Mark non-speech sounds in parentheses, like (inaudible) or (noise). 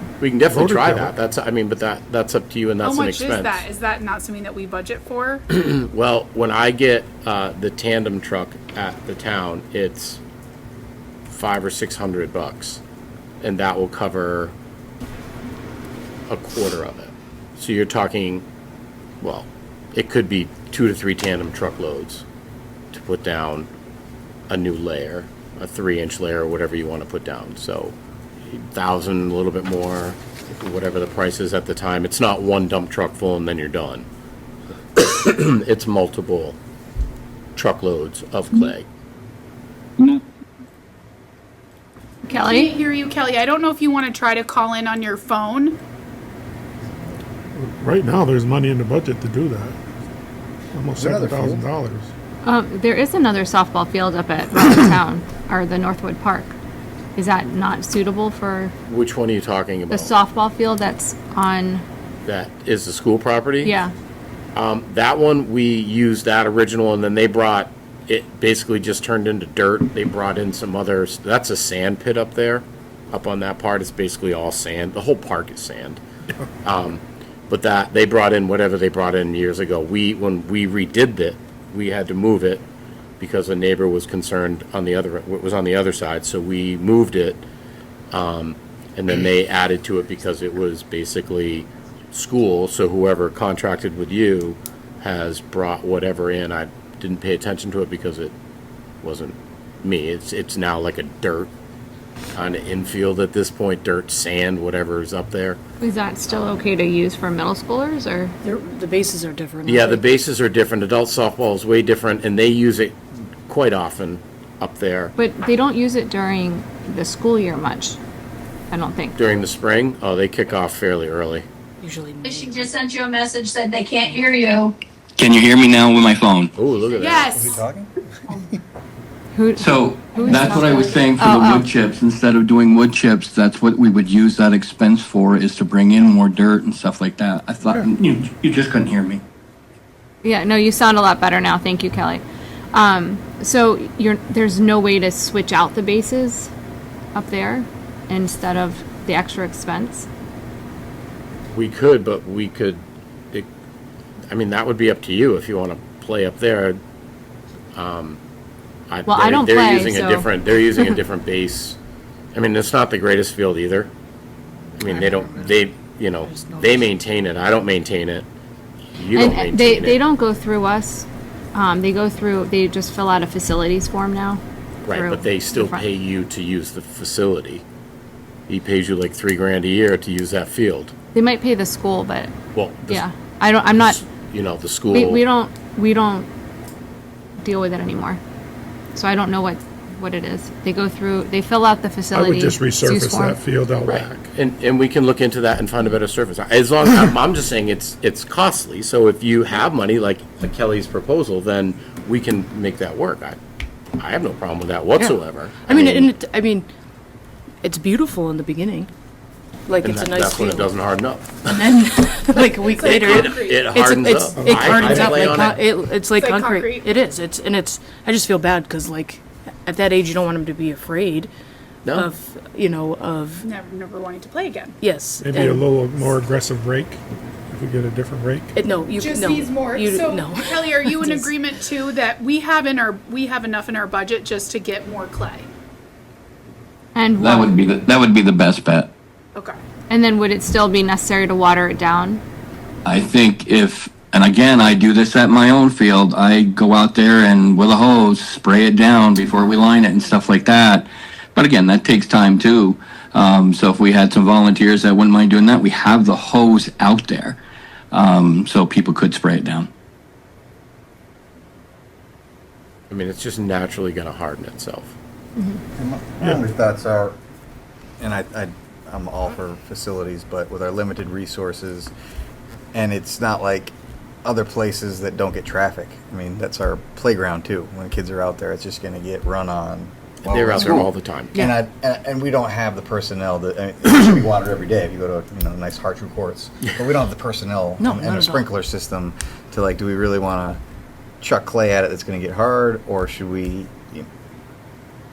We can definitely Voter try count. that. That's, I mean, but that, that's up to you and How that's an much expense. is that? Is that not something that we budget (clears throat) for? Well, when I get uh, the tandem truck at the town, it's five or six hundred bucks, and that will cover a quarter of it. So you're talking, well, it could be two to three tandem truckloads to put down a new layer, a three-inch layer, or whatever you want to put down. So thousand, a little bit more, whatever the price is at the time. It's not one dump truck full and then you're done it's multiple truckloads of Mm-hmm. clay. I can't hear you, Kelly. I don't know if you want to try to call in on your phone. Right now, there's money in the budget to do that. Almost seven Another thousand dollars. Um, there is another softball field up at Robert Town, or the Northwood Park. Is that not suitable for Which one are you talking the about? softball field that's on, That is the school property? yeah, That one, we used that original, and then they brought, it basically just turned into dirt. They brought in some others, that's a sand pit up there, up on that part, it's basically all sand, the whole park is (laughs) sand. Um, But that, they brought in whatever they brought in years ago. We, when we redid it, we had to move it because a neighbor was concerned on the other, it was on the other side, so we moved it. And then they added to it because it was basically school, so whoever contracted with you has brought whatever in. I didn't pay attention to it because it wasn't me. It's, it's now like a dirt kind of infield at this point, dirt, sand, whatever is up there. is that still okay to use for middle schoolers, or? They're- The bases are different. Yeah, the bases are different. Adult softball is way different, and they use it quite often up there. But they don't use it during the school year much, I don't think. During the spring, oh, they kick off fairly early. Usually. She just sent you a message, said they can't hear you. Can you hear me now with my phone? Oh, look at that. Are we Yes. talking? (laughs) Who, So is that's what I was saying for the wood chips. Instead of doing wood chips, that's what we would use that expense for is to bring in more dirt and stuff like that. I thought you, you just couldn't hear me. yeah, no, you sound a lot better now, thank you, Kelly. Um, so you're, there's no way to switch out the bases up there instead of the extra expense? We could, but we could, it, I mean, that would be up to you if you want to play up there. Um, I, Well, I they're- don't They're play, using a so- different, they're using (laughs) a different base. I mean, it's not the greatest field either. I mean, they don't, they, you know, they maintain it. I don't maintain it. You don't maintain And uh, they, they it. don't go through us. Um, they go through, they just fill out a facilities form now. Right, through but they still the front. pay you to use the facility. He pays you like three grand a year to use that field. They might pay the school, but Well, the- yeah, I don't, I'm not, You know, the school. we, we don't, we don't deal with it anymore. So I don't know what, what it is. They go through, they fill out the I facility. would just use resurface form. that field out Right, back. and, and we can look into that and find a better service. As long, I'm, I'm just saying it's, it's costly, so if you have money, like Kelly's proposal, then we can make that work. I, I have no problem with that whatsoever. I mean, and it, I mean, it's beautiful in the beginning. Like And it's a that- nice that's when it field. doesn't harden up. (laughs) And then, (laughs) like a week later, It it's, it hardens it's, up. it I- I hardens up play like, on con- it. it, it's like like concrete. concrete. It is. It's, and it's, I just feel bad because like at that age, you don't want them to be afraid No, of, you know, of, Never, never wanting to play again. yes. Maybe a and- little more aggressive rake, if we get a different rake. it- No, you, Just no. needs more. You, so no. Kelly, are you in (laughs) Just- agreement too that we have in our we have enough in our budget just to get more clay? And That what, would be the, that would be the best bet. Okay. and then would it still be necessary to water it down? I think if, and again, I do this at my own field, I go out there and with a hose, spray it down before we line it and stuff like that. But again, that takes time too. Um, so if we had some volunteers that wouldn't mind doing that, we have the hose out there. Um, so people could spray it down. I mean, it's just naturally gonna harden itself. And my- My only thoughts are, and I, I, I'm all for facilities, but with our limited resources, and it's not like other places that don't get traffic. I mean, that's our playground too. When kids are out there, it's just gonna get run on. while They're we're out at there all school. the time. And I, and, and we don't have the personnel that, I mean, (coughs) it should be watered every day if you go to, you know, a nice hard true courts. But we don't have the personnel No, not and at and all. a sprinkler system to like, do we really wanna chuck clay at it that's gonna get hard, or should we, you know,